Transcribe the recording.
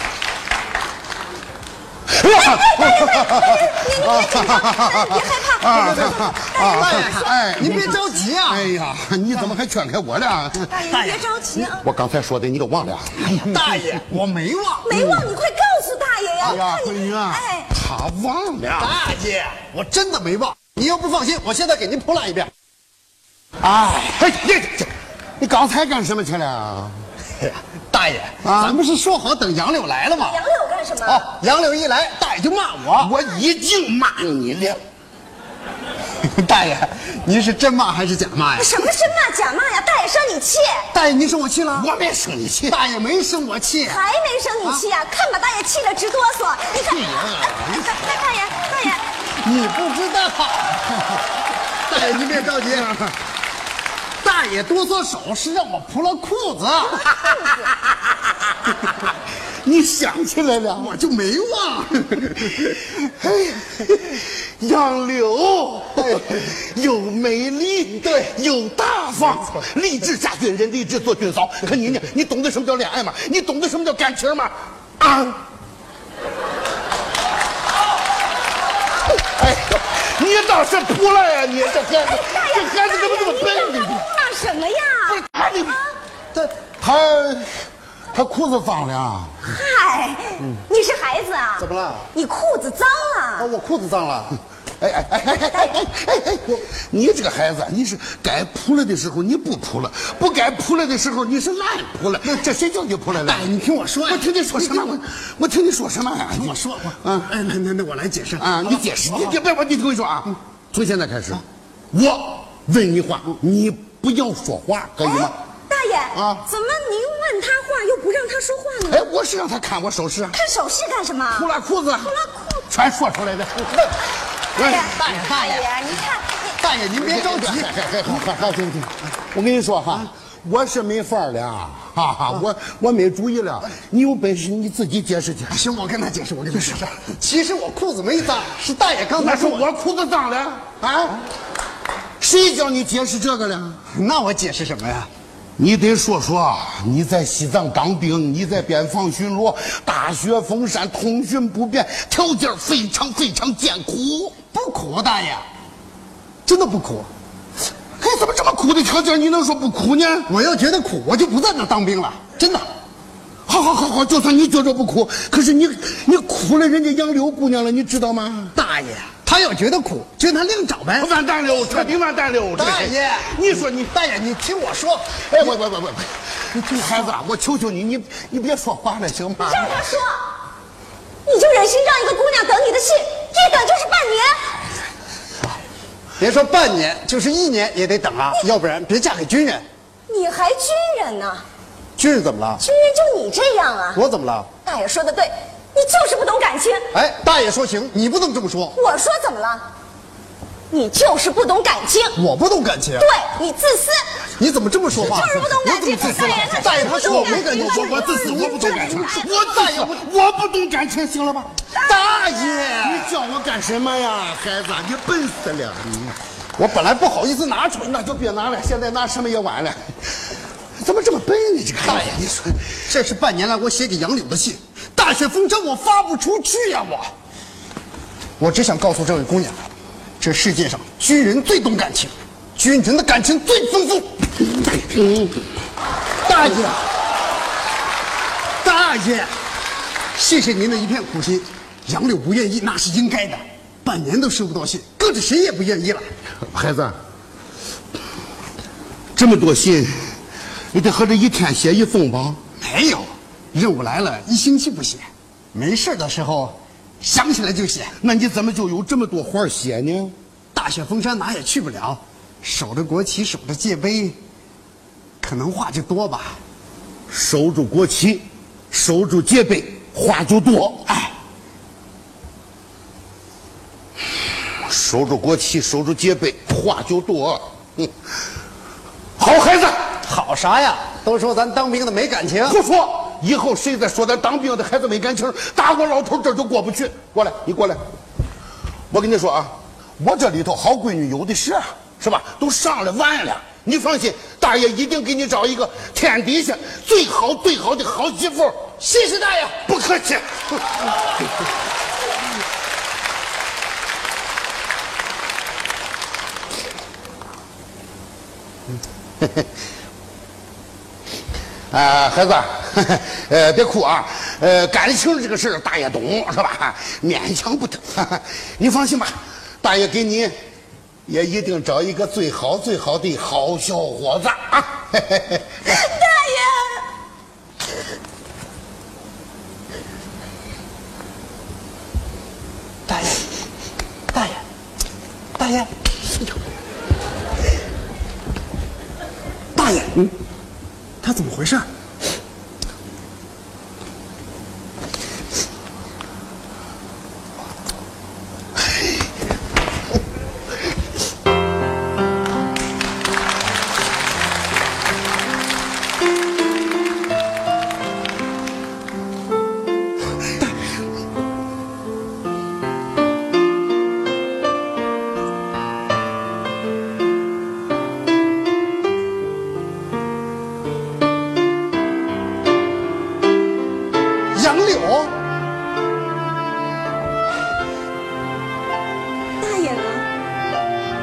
大爷，哎您别着急啊。哎呀，你怎么还劝开我了？大爷，你别着急啊。我刚才说的你都忘了啊？大爷，我没忘。没忘，你快告诉大爷呀！哎呀，看慧你英啊哎，，他忘了。大爷，我真的没忘。你要不放心，我现在给您扑烂一遍。哎，哎，你这你刚才干什么去了？大爷，啊咱们是说好等杨柳来了吗？杨柳干什么？哦，杨柳一来，大爷就骂我。我已经骂你了。 大爷，您是真骂还是假骂呀？什么啊真骂假骂呀？大爷生你气，大爷，您生我气了？我没生你气，大爷没生我气。还没生你啊气呀？啊看把大爷气得直哆嗦！你看，哎大大大爷，大爷，你不知 道，大爷您别着急，啊大爷哆嗦手是让我扑了裤子，你想起来了。我就没忘。 哎，杨柳哎又美丽，对，又大方，励志嫁军人，励志做军嫂。可你呢？你懂得什么叫恋爱吗？你懂得什么叫感情吗？啊！啊哎，你倒是扑了呀！你这孩子，大爷，这孩子怎么这么大爷你笨让他呢？骂什么呀？哎啊他你他他他裤子脏了，啊嗨，你是孩子啊？嗯怎么了？你裤子脏啊，了。我裤子脏了。 哎哎哎哎哎哎哎！你这个孩子，你是该扑了的时候你不扑了，不该扑了的时候你是烂扑了。这谁叫你扑了的？大爷，你听我说呀，我听你说什么？我我听你说什么呀？听我说，我嗯，哎，那那那我来解释啊！你解释，你你别我，你听我说啊，从现在开始，我问你话，你不要说话，哦可以吗哎？，大爷啊怎么您问他话又不让他说话呢？哎，我是让他看我手势啊，看手势干什么？扑了裤子，哎脱了裤子。全说出来的。大爷，哎大爷大大爷爷，你看你。大爷您别着急，好好行行，我跟你说哈，我是没法儿了啊，哈哈，我我没主意了，你有本事你自己解释解释。 行，我跟他解释，我跟他解释，其实我裤子没脏，是大爷刚才那是说我，我裤子脏了啊，谁叫你解释这个了？那我解释什么呀？你得说说你在西藏当兵，你在边防巡逻，大雪封山，通讯不便，条件非常非常艰苦。不苦，大爷，真的不苦。哎，怎么这么苦的条件你能说不苦呢？我要觉得苦，我就不在那当兵了，真的。好好好好，就算你觉着不苦，可是你你苦了人家杨柳姑娘了，你知道吗？大爷，他要觉得苦，就让他另找呗。完蛋了，彻底完蛋了！这哎大爷，你说你，大爷，你听我说，哎，我我我我，你听孩子啊，我求求你，你你别说话了，行吗？让他说，你就忍心让一个姑娘等你的信，一等就是半年？别说半年，就是一年也得等啊，要不然别嫁给军人。你还军人呢？军人怎么了？军人就你这样啊？我怎么了？大爷说的对，你就是不懂感情。哎，大爷说行，你不能这么说，我说怎么了？你就是不懂感情，我不懂感情对。你自私。你怎么这么说话？你就是不懂感情我怎么自私了大爷他大爷他说我没感情，我我自私我不懂感情我大哎爷，我我不懂感情，行了吧？大爷，你叫我干什么呀，孩子？你笨死了！我本来不好意思拿出来。那就别拿了，现在拿什么也晚了。怎么这么笨呢？这个大爷，你说这是半年来我写给杨柳的信，大雪封山，我发不出去呀、我。我只想告诉这位姑娘，这世界上军人最懂感情，军人的感情最丰 富。大爷，大爷，谢谢您的一片苦心。杨柳不愿意那是应该的，半年都收不到信，搁着谁也不愿意了。孩子，这么多信，你得合着一天写一封吧？没有，任务来了一星期不写，没事儿的时候想起来就写。那你怎么就有这么多话写呢？大雪封山哪也去不了，守着国旗，守着界碑，可能话就多吧。守住国旗，守住戒备，话就多。哎，守住国旗，守住戒备，话就多。嗯，好孩子，好啥呀？都说咱当兵的没感情，胡说！以后谁再说咱当兵的孩子没感情，打我老头这儿就过不去。过来，你过来。我跟你说啊，我这里头好闺女有的是，啊是吧？都上了万了。你放心，大爷一定给你找一个天底下最好最好的好媳妇。谢谢大爷。不客气。啊，孩子，呵呵呃，别哭啊，呃，感情这个事儿大爷懂是吧？勉强不得，哈哈你放心吧，大爷给你也一定找一个最好最好的好小伙子啊！嘿嘿嘿大大爷，大爷，大爷，大爷，嗯，他怎么回事儿？